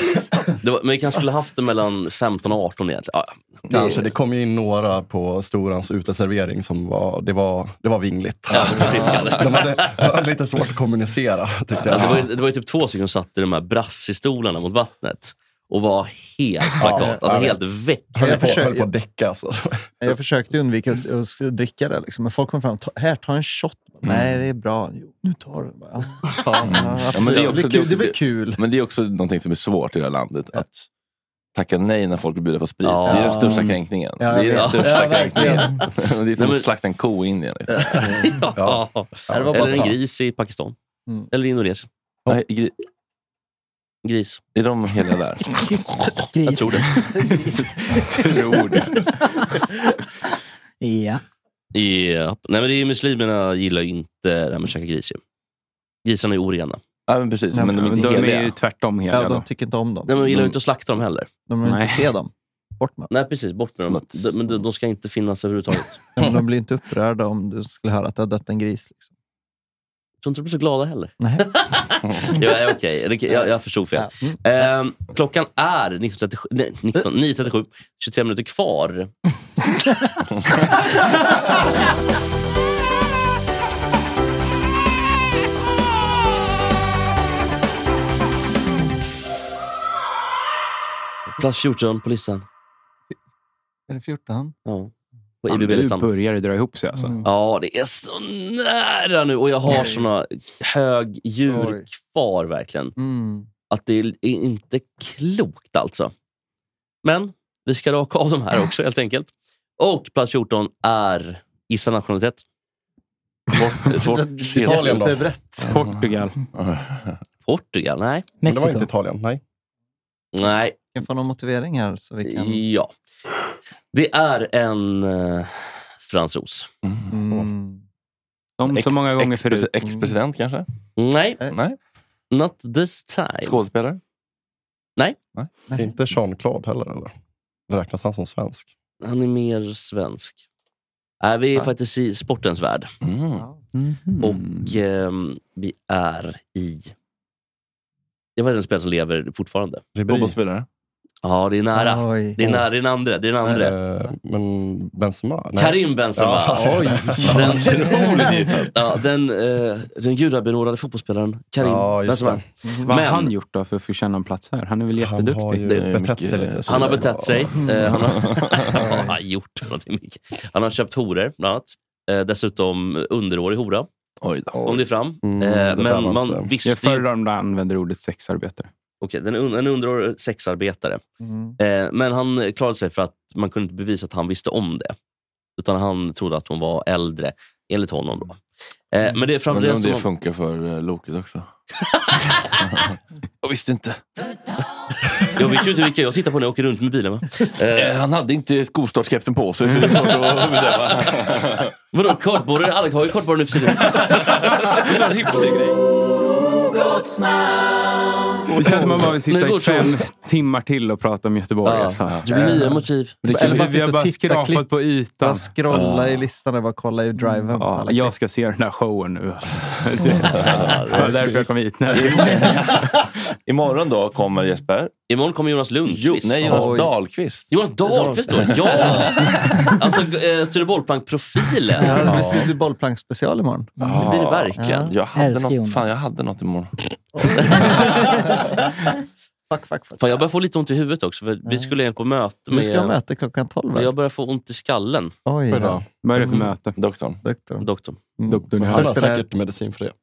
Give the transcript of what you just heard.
det var, men vi kanske skulle haft det mellan 15 och 18 egentligen. Ja, ja. Kanske, det kom ju in några på Storans uteservering som var, det var, det var vingligt. Ja, de var friskade. de hade, de hade lite svårt att kommunicera tyckte Ja, jag. det, var ju, det var ju typ två stycken som satt i de här brassistolarna mot vattnet och var helt plakat, alltså jag helt vet. väck. Höll på, höll på att däcka alltså. Jag försökte undvika att- att dricka det, liksom. men folk kom fram och ta, här, ta en shot. Nej, det är bra. Jo, nu tar du. Bara, Ja, fan, ja, absolut. Ja, men det, är också- blir kul, det är blir också- kul. Men det är också någonting som är svårt i det här landet. Att tacka nej när folk bjuder på sprit. Ja. Det är den största Mm. kränkningen. Ja, jag det är vet. den största Ja, verkligen. kränkningen. det är Nej, som men- att slakta en ko i Indien. liksom. Ja. det var bara Eller en ta. gris i Pakistan. Mm. Eller i Indonesien. Nej, gri- Gris. Är de hela där? Gris. Jag tror det. tror det. Ja. Ja. Nej, men det är, ju- muslimerna gillar ju inte det här med att käka gris. ju. Grisarna är orena. Ja, men precis. Men de är inte heliga. tvärtom heliga Ja, de då. tycker inte om dem. Nej, men de gillar ju De- inte att slakta dem heller. De vill inte se dem. Bort med dem. Nej, precis. Bort med dem. De, men de, de ska inte finnas överhuvudtaget. Ja, men de blir inte upprörda om du skulle höra att det har dött en gris. Liksom. Jag tror inte de blir så glada heller. ja, eh, Okej, Det- jag, jag förstod fel. Ehm, klockan är 19.37, nej, 19, 9.37, 23 minuter kvar. Plats 14 på listan. Är det 14? Ja. På Fan, IBB-listan. Nu börjar det dra ihop sig alltså. Mm. Ja, det är så nära nu och jag har såna högdjur Oj. kvar verkligen. Mm. Att det är inte klokt alltså. Men vi ska raka av de här också helt enkelt. Och plats 14 är gissa nationalitet. Italien då? Portugal. Mm. Portugal? Nej. Men det var inte Italien, nej. Nej. Kan jag få någon motivering här? Så vi kan... Ja. Det är en eh, fransos. Mm. Som så många gånger förut. Ex-president kanske? Nej. Nej. Not this time. Skådespelare? Nej. Det är inte Jean-Claude heller, eller? Räknas han som svensk? Han är mer svensk. Nej, vi är faktiskt i sportens värld. Och ehm, vi är i... Jag vet en spelare som lever fortfarande. Ribéry. Fotbollsspelare? Ja, det är nära. Oj. Det är nära. Det är den andra. Det är den andra. Eh, men Benzema? Nej. Karim Benzema. Ja. Oj. Den, Otroligt gissat. ja, den, eh, den gudabenådade fotbollsspelaren Karim Ja, just Benzema. Mm. det. Vad har han gjort då för att förtjäna en plats här? Han är väl jätteduktig? ju betett sig lite Han har betett sig. Eh, han har, Vad har han gjort för någonting, Micke? Han har köpt horor, bland annat. Eh, dessutom underårig hora. Oj då. Kom det fram. Mm, eh, det där var men man inte- visste Jag ju... föredrar om du använder ordet sexarbetare. Okej, den är un- en underårig sexarbetare. Mm. Eh, men han klarade sig för att man kunde inte bevisa att han visste om det. Utan han trodde att hon var äldre, enligt honom. Då. Eh, men det är framför Undrar det om det som... funkar för eh, Loket också. jag visste inte. Jag vet ju inte vilka jag tittar på när jag åker runt med bilen. Va? Eh, Eh, han hade inte skostartskepsen på sig. Så det är svårt att bedöma. vadå, kartborrar? Alla har ju kartborrar nu för tiden. Det är en hyfsig grej. Det känns som att man vill Men sitta det går i fem så. timmar till och prata om Göteborg. Ja. Alltså. Det blir Eh, nya motiv. Eller bara Vi sitta har och bara titta, skrapat klipp, på ytan. bara scrolla i listan och bara kolla i driven. på Ja, alla jag klipp. ska se den här showen nu. Det var därför jag kom hit. Nej. Imorgon då kommer Jesper. Imorgon kommer Jonas Jo, Lundqvist. nej, Jonas Dahlqvist. Jonas Dahlqvist då? Ja! Alltså, eh, Sture Bollplank-profilen. Ja, det blir- det blir bollplankspecial imorgon. Det blir det verkligen. Jag hade, Älskar något, Jonas. fan, jag hade något imorgon. Fuck, fuck, fuck. Fan, jag börjar få lite ont i huvudet också. För vi skulle egentligen gå möte Vi med... ska ha möte klockan 12. Men va? jag börjar få ont i skallen, Oj, Idag. ja. Vad är det för möte? Mm. Doktorn. doktorn. doktorn. Mm. Doktorn Han har här. säkert medicin för det.